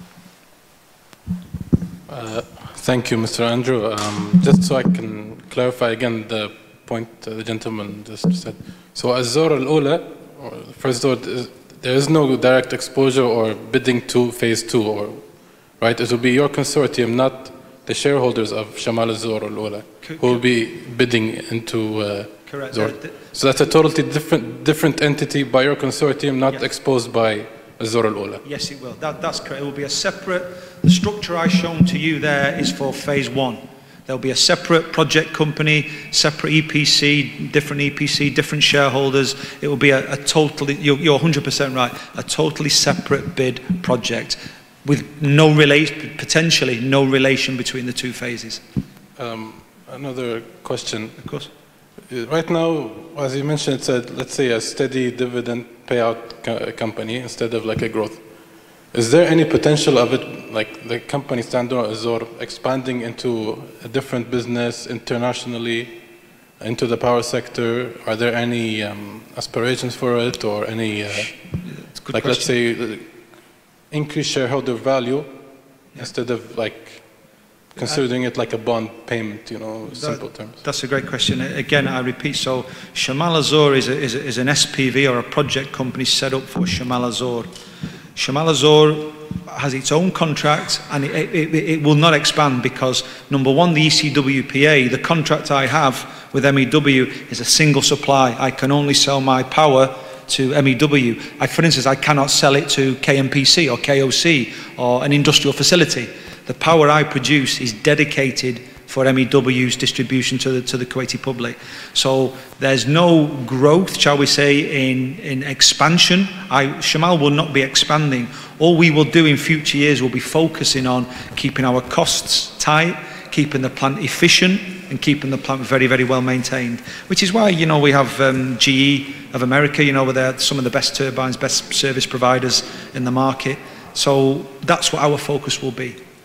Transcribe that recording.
Uh, thank you, Mr. Andrew. Um, just so I can clarify again the point uh, the gentleman just said. So Azor al-Ula, first door, there is no direct exposure or bidding to phase two, or right? It will be your consortium, not the shareholders of Shamal Azor al-Ula, who will be bidding into uh, Correct. The- So that's a totally different different entity by your consortium, not Yes. exposed by Zohr al-Ula. Yes, it will. That, that's correct. It will be a separate, the structure I've shown to you there is for phase one. There'll be a separate project company, separate EPC, different EPC, different shareholders. It will be a, a totally, you're, you're 100% right, a totally separate bid project with no relation, potentially no relation between the two phases. Um, another question. Of course. Uh, Right now, as you mentioned, it's a, let's say a steady dividend payout co- company instead of like a growth. Is there any potential of it, like the company Standor Azor, expanding into a different business internationally, into the power sector? Are there any um, aspirations for it or any, uh, It's a good like let's say, uh, increase shareholder value instead of like considering it like a bond payment, you know, simple terms? That's a great question. Again, I repeat, so Shamal Azor is, a, is, a, is an SPV or a project company set up for Shamal Azor. Shamal Azor has its own contract and it, it, it, it will not expand because, number one, the ECWPA, the contract I have with MEW is a single supply. I can only sell my power to MEW. I, for instance, I cannot sell it to KNPC or KOC or an industrial facility. The power I produce is dedicated for MEW's distribution to the, to the Kuwaiti public. So there's no growth, shall we say, in, in expansion. I, Shamal will not be expanding. All we will do in future years will be focusing on keeping our costs tight, keeping the plant efficient, and keeping the plant very, very well maintained. Which is why, you know, we have um, GE of America, you know, where they're some of the best turbines, best service providers in the market. So that's what our focus will be.